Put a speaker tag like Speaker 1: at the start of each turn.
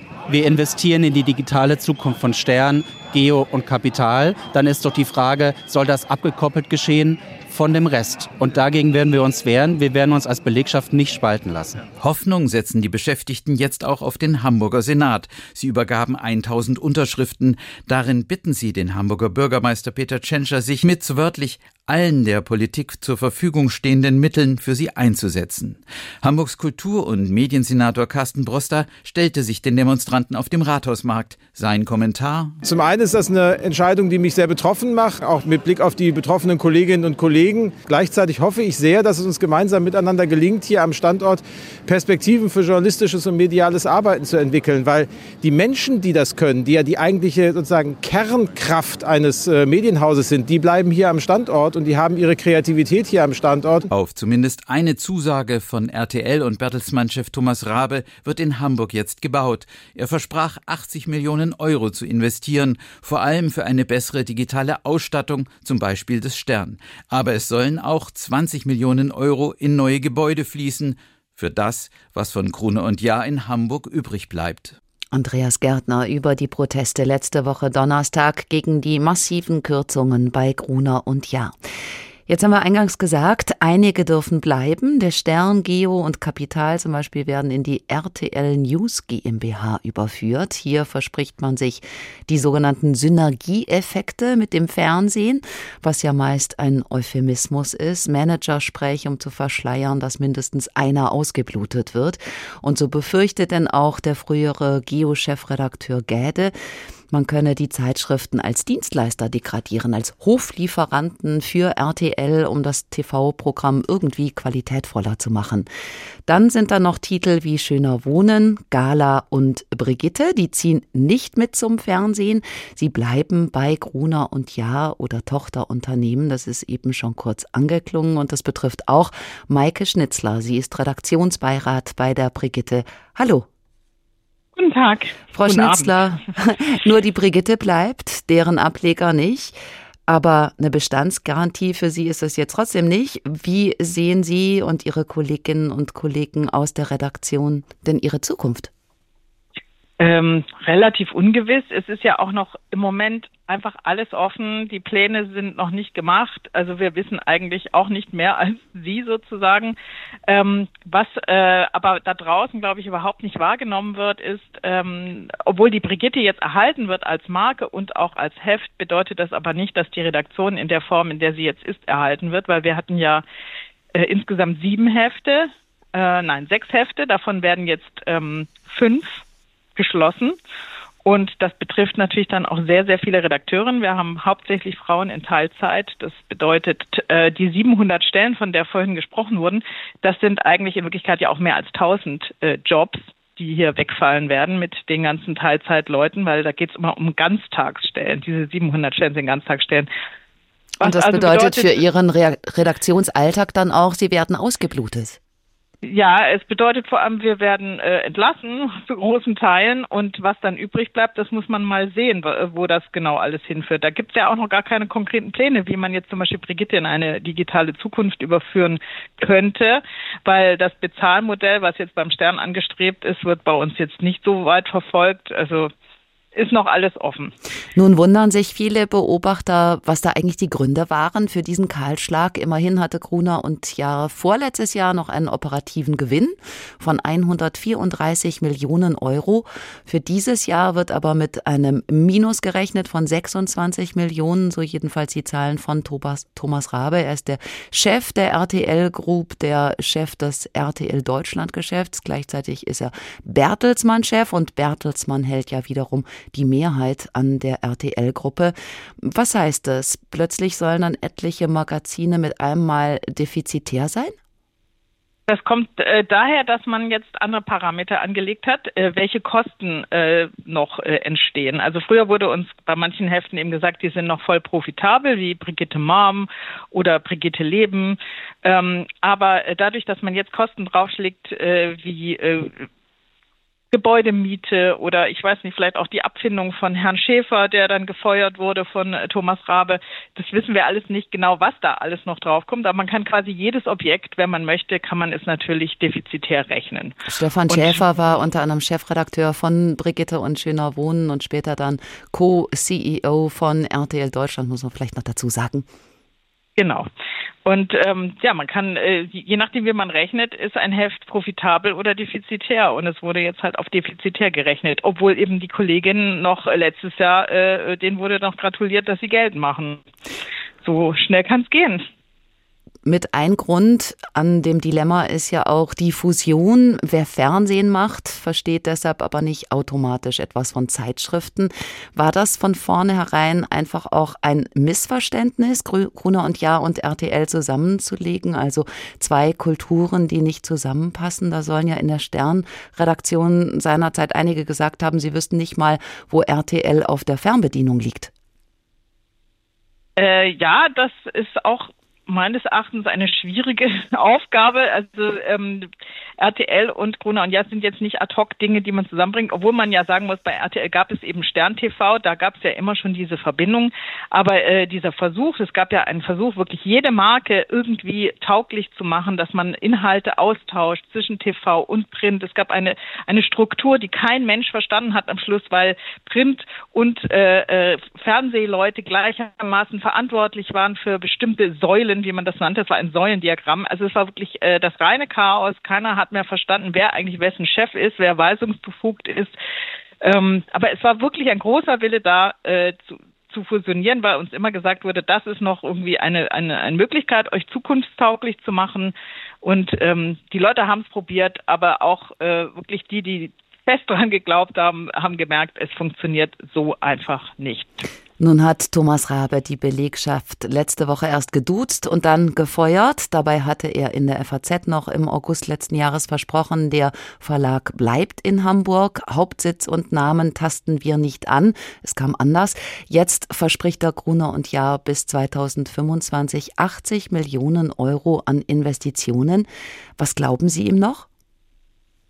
Speaker 1: wir investieren in die digitale Zukunft von Stern, Geo und Kapital, dann ist doch die Frage, soll das abgekoppelt geschehen von dem Rest. Und dagegen werden wir uns wehren. Wir werden uns als Belegschaft nicht spalten lassen.
Speaker 2: Hoffnung setzen die Beschäftigten jetzt auch auf den Hamburger Senat. Sie übergaben 1000 Unterschriften. Darin bitten sie den Hamburger Bürgermeister Peter Tschentscher, sich mit wörtlich allen der Politik zur Verfügung stehenden Mitteln für sie einzusetzen. Hamburgs Kultur- und Mediensenator Carsten Broster stellte sich den Demonstranten auf dem Rathausmarkt. Sein Kommentar?
Speaker 3: Zum einen ist das eine Entscheidung, die mich sehr betroffen macht, auch mit Blick auf die betroffenen Kolleginnen und Kollegen. Gleichzeitig hoffe ich sehr, dass es uns gemeinsam miteinander gelingt, hier am Standort Perspektiven für journalistisches und mediales Arbeiten zu entwickeln, weil die Menschen, die das können, die ja die eigentliche sozusagen Kernkraft eines äh, Medienhauses sind, die bleiben hier am Standort und die haben ihre Kreativität hier am Standort.
Speaker 2: Auf zumindest eine Zusage von RTL und Bertelsmann-Chef Thomas Rabe wird in Hamburg jetzt gebaut. Er versprach 80 Millionen Euro zu investieren, vor allem für eine bessere digitale Ausstattung, zum Beispiel des Stern. Aber es sollen auch 20 Millionen Euro in neue Gebäude fließen, für das, was von Krone und Jahr in Hamburg übrig bleibt.
Speaker 4: Andreas Gärtner über die Proteste letzte Woche Donnerstag gegen die massiven Kürzungen bei Gruner und Jahr. Jetzt haben wir eingangs gesagt, einige dürfen bleiben. Der Stern, Geo und Kapital zum Beispiel werden in die RTL News GmbH überführt. Hier verspricht man sich die sogenannten Synergieeffekte mit dem Fernsehen, was ja meist ein Euphemismus ist. Managersprech, um zu verschleiern, dass mindestens einer ausgeblutet wird. Und so befürchtet denn auch der frühere Geo-Chefredakteur Gäde, man könne die Zeitschriften als Dienstleister degradieren, als Hoflieferanten für RTL, um das TV-Programm irgendwie qualitätvoller zu machen. Dann sind da noch Titel wie Schöner Wohnen, Gala und Brigitte. Die ziehen nicht mit zum Fernsehen. Sie bleiben bei Gruner und Jahr oder Tochterunternehmen. Das ist eben schon kurz angeklungen und das betrifft auch Maike Schnitzler. Sie ist Redaktionsbeirat bei der Brigitte. Hallo.
Speaker 5: Guten Tag.
Speaker 4: Frau
Speaker 5: Guten
Speaker 4: Schnitzler, nur die Brigitte bleibt, deren Ableger nicht. Aber eine Bestandsgarantie für Sie ist es jetzt trotzdem nicht. Wie sehen Sie und Ihre Kolleginnen und Kollegen aus der Redaktion denn Ihre Zukunft?
Speaker 5: Ähm, relativ ungewiss. Es ist ja auch noch im Moment einfach alles offen. Die Pläne sind noch nicht gemacht. Also wir wissen eigentlich auch nicht mehr als Sie sozusagen. Ähm, was äh, aber da draußen, glaube ich, überhaupt nicht wahrgenommen wird, ist, ähm, obwohl die Brigitte jetzt erhalten wird als Marke und auch als Heft, bedeutet das aber nicht, dass die Redaktion in der Form, in der sie jetzt ist, erhalten wird, weil wir hatten ja äh, insgesamt sieben Hefte, äh, nein, sechs Hefte. Davon werden jetzt ähm, fünf geschlossen. Und das betrifft natürlich dann auch sehr, sehr viele Redakteurinnen. Wir haben hauptsächlich Frauen in Teilzeit. Das bedeutet, äh, die 700 Stellen, von der vorhin gesprochen wurden, das sind eigentlich in Wirklichkeit ja auch mehr als 1000 äh, Jobs, die hier wegfallen werden mit den ganzen Teilzeitleuten, weil da geht es immer um Ganztagsstellen. Diese 700 Stellen sind Ganztagsstellen.
Speaker 4: Was Und das also bedeutet, bedeutet für Ihren Redaktionsalltag dann auch, Sie werden ausgeblutet.
Speaker 5: Ja, es bedeutet vor allem, wir werden äh, entlassen zu großen Teilen und was dann übrig bleibt, das muss man mal sehen, wo, wo das genau alles hinführt. Da gibt es ja auch noch gar keine konkreten Pläne, wie man jetzt zum Beispiel Brigitte in eine digitale Zukunft überführen könnte, weil das Bezahlmodell, was jetzt beim Stern angestrebt ist, wird bei uns jetzt nicht so weit verfolgt. Also ist noch alles offen.
Speaker 4: Nun wundern sich viele Beobachter, was da eigentlich die Gründe waren für diesen Kahlschlag. Immerhin hatte Gruner und ja vorletztes Jahr noch einen operativen Gewinn von 134 Millionen Euro. Für dieses Jahr wird aber mit einem Minus gerechnet von 26 Millionen, so jedenfalls die Zahlen von Thomas, Thomas Rabe. Er ist der Chef der RTL Group, der Chef des RTL Deutschland Geschäfts. Gleichzeitig ist er Bertelsmann Chef und Bertelsmann hält ja wiederum die Mehrheit an der RTL-Gruppe. Was heißt das? Plötzlich sollen dann etliche Magazine mit einmal defizitär sein?
Speaker 5: Das kommt äh, daher, dass man jetzt andere Parameter angelegt hat, äh, welche Kosten äh, noch äh, entstehen. Also früher wurde uns bei manchen Heften eben gesagt, die sind noch voll profitabel, wie Brigitte Mom oder Brigitte Leben. Ähm, aber äh, dadurch, dass man jetzt Kosten draufschlägt, äh, wie Gebäudemiete oder ich weiß nicht, vielleicht auch die Abfindung von Herrn Schäfer, der dann gefeuert wurde von äh, Thomas Rabe. Das wissen wir alles nicht genau, was da alles noch draufkommt, aber man kann quasi jedes Objekt, wenn man möchte, kann man es natürlich defizitär rechnen.
Speaker 4: Stefan und Schäfer war unter anderem Chefredakteur von Brigitte und Schöner Wohnen und später dann Co-CEO von RTL Deutschland, muss man vielleicht noch dazu sagen.
Speaker 5: Genau. Und ähm, ja, man kann, äh, je nachdem, wie man rechnet, ist ein Heft profitabel oder defizitär. Und es wurde jetzt halt auf defizitär gerechnet, obwohl eben die Kolleginnen noch letztes Jahr, äh, denen wurde noch gratuliert, dass sie Geld machen. So schnell kann es gehen
Speaker 4: mit ein Grund an dem Dilemma ist ja auch die Fusion. Wer Fernsehen macht, versteht deshalb aber nicht automatisch etwas von Zeitschriften. War das von vornherein einfach auch ein Missverständnis, Gruner und Jahr und RTL zusammenzulegen? Also zwei Kulturen, die nicht zusammenpassen. Da sollen ja in der Stern-Redaktion seinerzeit einige gesagt haben, sie wüssten nicht mal, wo RTL auf der Fernbedienung liegt.
Speaker 5: Äh, ja, das ist auch meines Erachtens eine schwierige Aufgabe. Also ähm, RTL und Gruner und Ja sind jetzt nicht ad hoc Dinge, die man zusammenbringt, obwohl man ja sagen muss, bei RTL gab es eben Stern TV, da gab es ja immer schon diese Verbindung. Aber äh, dieser Versuch, es gab ja einen Versuch, wirklich jede Marke irgendwie tauglich zu machen, dass man Inhalte austauscht zwischen TV und Print. Es gab eine, eine Struktur, die kein Mensch verstanden hat am Schluss, weil Print und äh, äh, Fernsehleute gleichermaßen verantwortlich waren für bestimmte Säulen wie man das nannte. Es war ein Säulendiagramm. Also es war wirklich äh, das reine Chaos. Keiner hat mehr verstanden, wer eigentlich wessen Chef ist, wer weisungsbefugt ist. Ähm, aber es war wirklich ein großer Wille da, äh, zu, zu fusionieren, weil uns immer gesagt wurde, das ist noch irgendwie eine, eine, eine Möglichkeit, euch zukunftstauglich zu machen. Und ähm, die Leute haben es probiert, aber auch äh, wirklich die, die fest dran geglaubt haben, haben gemerkt, es funktioniert so einfach nicht.
Speaker 4: Nun hat Thomas Rabe die Belegschaft letzte Woche erst geduzt und dann gefeuert. Dabei hatte er in der FAZ noch im August letzten Jahres versprochen, der Verlag bleibt in Hamburg. Hauptsitz und Namen tasten wir nicht an. Es kam anders. Jetzt verspricht der Gruner und Jahr bis 2025 80 Millionen Euro an Investitionen. Was glauben Sie ihm noch?